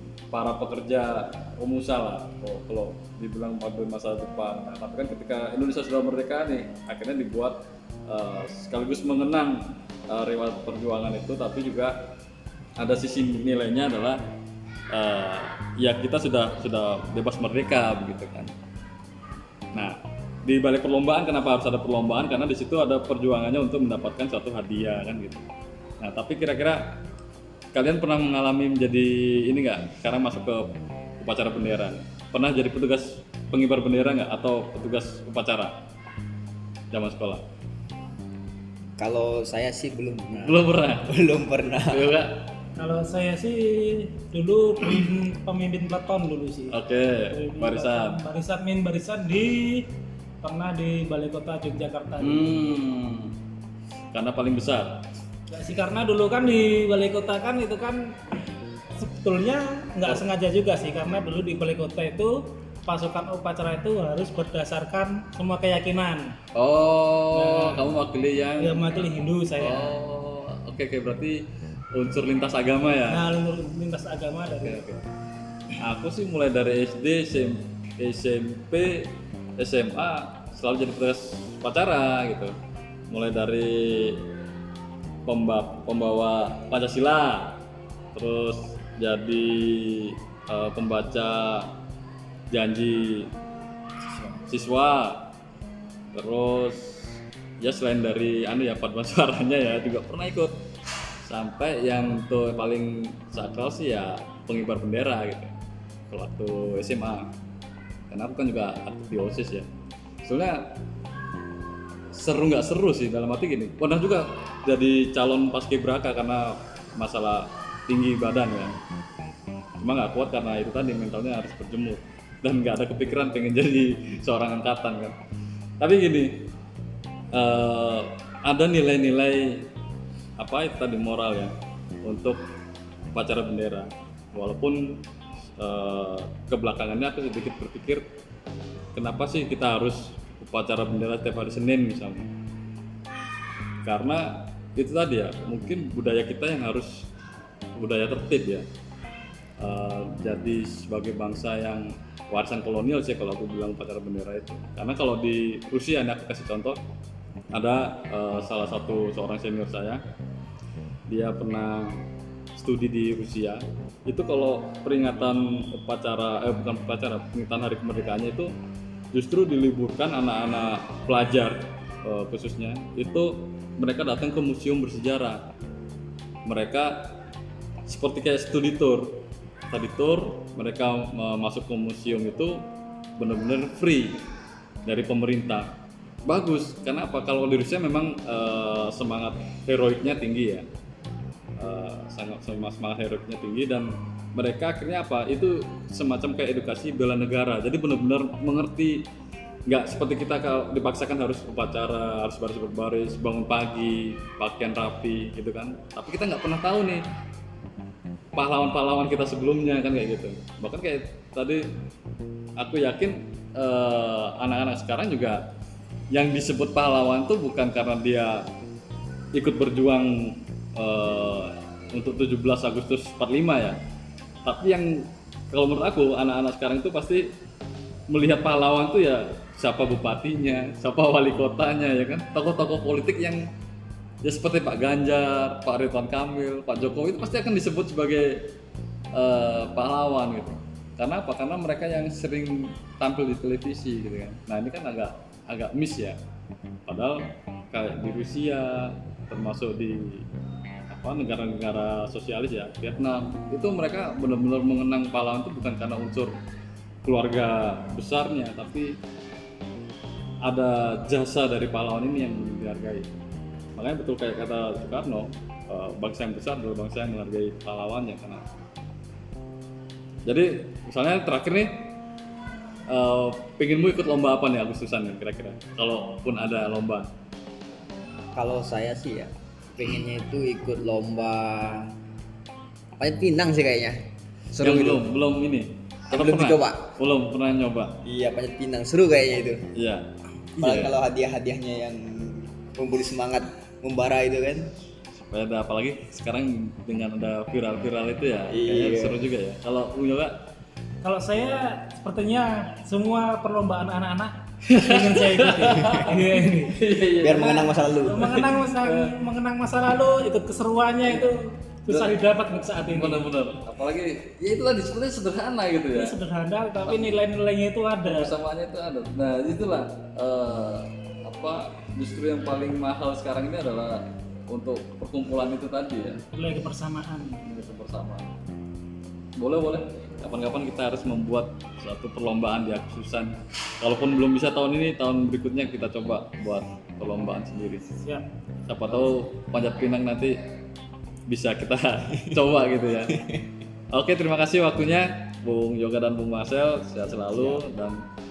para pekerja pemusa lah. Kalau, kalau dibilang pada masa depan. Nah, tapi kan ketika Indonesia sudah merdeka nih akhirnya dibuat eh, sekaligus mengenang eh, riwayat perjuangan itu tapi juga ada sisi nilainya adalah eh, ya kita sudah sudah bebas merdeka begitu kan. Nah di balik perlombaan kenapa harus ada perlombaan? Karena di situ ada perjuangannya untuk mendapatkan suatu hadiah kan gitu. Nah tapi kira-kira kalian pernah mengalami menjadi ini nggak? Sekarang masuk ke upacara bendera. Pernah jadi petugas pengibar bendera nggak? Atau petugas upacara zaman sekolah? Kalau saya sih belum pernah. belum pernah? Belum pernah. Kalau saya sih dulu pemimpin, pemimpin peleton dulu sih. oke Pemimpin barisan. Barisan main barisan di pernah di Balai Kota Yogyakarta. hmm karena paling besar Nggak sih karena dulu kan di Balai Kota kan itu kan sebetulnya nggak sengaja juga sih karena dulu di Balai Kota itu pasukan upacara itu harus berdasarkan semua keyakinan. oh kamu wakili yang Ya mewakili Hindu saya. oh oke oke berarti unsur lintas agama ya Nah, lintas agama Oke, dari oke. Aku sih mulai dari SD, SM SMP, SMA selalu jadi petugas upacara gitu. Mulai dari pemba- pembawa Pancasila, terus jadi eh, pembaca janji siswa, terus ya selain dari anu ya paduan suaranya ya juga pernah ikut. Sampai yang tuh paling sakral sih ya pengibar bendera gitu waktu SMA karena aku kan juga aktif di OSIS ya. Soalnya seru nggak seru sih dalam arti gini. Pernah juga jadi calon paskibraka karena masalah tinggi badan kan. Cuma nggak kuat karena itu tadi mentalnya harus berjemur. Dan nggak ada kepikiran pengen jadi seorang angkatan kan. Tapi gini eh, ada nilai-nilai apa itu tadi moral ya untuk upacara bendera. Walaupun eh, kebelakangannya aku sedikit berpikir kenapa sih kita harus upacara bendera setiap hari Senin misalnya? Karena itu tadi ya mungkin budaya kita yang harus budaya tertib ya. Eh, jadi sebagai bangsa yang warisan kolonial sih kalau aku bilang upacara bendera itu. Karena kalau di Rusia ini aku kasih contoh ada eh, salah satu seorang senior saya. Dia pernah studi di Rusia itu kalau peringatan upacara eh bukan upacara peringatan hari kemerdekaannya itu justru diliburkan anak-anak pelajar eh, khususnya itu mereka datang ke museum bersejarah. Mereka seperti kayak studi tour. Tadi tour mereka masuk ke museum itu benar-benar free dari pemerintah. Bagus karena apa? Kalau di Rusia memang eh, semangat heroiknya tinggi ya Eh, sangat semangat semangat heroiknya tinggi dan mereka akhirnya apa? Itu semacam kayak edukasi bela negara. Jadi benar-benar mengerti nggak seperti kita kalau dipaksakan harus upacara harus baris berbaris bangun pagi pakaian rapi gitu kan. Tapi kita nggak pernah tahu nih pahlawan-pahlawan kita sebelumnya kan kayak gitu. Bahkan kayak tadi aku yakin eh, anak-anak sekarang juga yang disebut pahlawan tuh bukan karena dia ikut berjuang eh, untuk 17 Agustus 45 ya tapi yang kalau menurut aku anak-anak sekarang itu pasti melihat pahlawan tuh ya siapa bupatinya siapa wali kotanya ya kan tokoh-tokoh politik yang ya seperti Pak Ganjar, Pak Ridwan Kamil, Pak Jokowi itu pasti akan disebut sebagai eh, pahlawan gitu. Karena apa? Karena mereka yang sering tampil di televisi gitu kan. Nah ini kan agak agak miss ya. Padahal kayak di Rusia termasuk di apa negara-negara sosialis ya Vietnam. Itu mereka benar-benar mengenang pahlawan itu bukan karena unsur keluarga besarnya tapi ada jasa dari pahlawan ini yang dihargai. Makanya betul kayak kata Soekarno eh, bangsa yang besar adalah bangsa yang menghargai pahlawannya karena jadi misalnya terakhir nih eh, pengenmu ikut lomba apa nih Agustusan kira-kira? Kalaupun ada lomba kalau saya sih ya pengennya itu ikut lomba apa ya, pinang sih kayaknya. Seru yang itu. belum belum ini. Yang Atau belum pernah? dicoba? belum pernah nyoba. Iya panjat pinang. Seru kayaknya itu. Iya. Apalagi Iya. kalau hadiah-hadiahnya yang memberi semangat membara itu kan. Supaya ada apalagi sekarang dengan ada viral-viral itu ya Iya. kayaknya seru juga ya. Kalau lu nyoba Kalau saya sepertinya semua perlombaan anak-anak ingin saya ikuti. Iya ini. biar mengenang masa lalu. Mengenang masa mengenang masa lalu, ikut keseruannya itu susah didapat untuk saat ini. benar-benar. Apalagi ya itu tadi sebenarnya sederhana gitu ya. Ini sederhana, tapi nilai-nilainya itu ada. persamaannya itu ada. Nah itulah eh, apa justru yang paling mahal sekarang ini adalah untuk perkumpulan itu tadi ya. Nilai kebersamaan. ini bersama boleh boleh kapan-kapan kita harus membuat suatu perlombaan di Agustusan kalaupun belum bisa tahun ini tahun berikutnya kita coba buat perlombaan sendiri. Siap. siapa tahu panjat pinang nanti bisa kita coba gitu ya. Oke terima kasih waktunya Bung Yoga dan Bung Marcel. Sehat selalu dan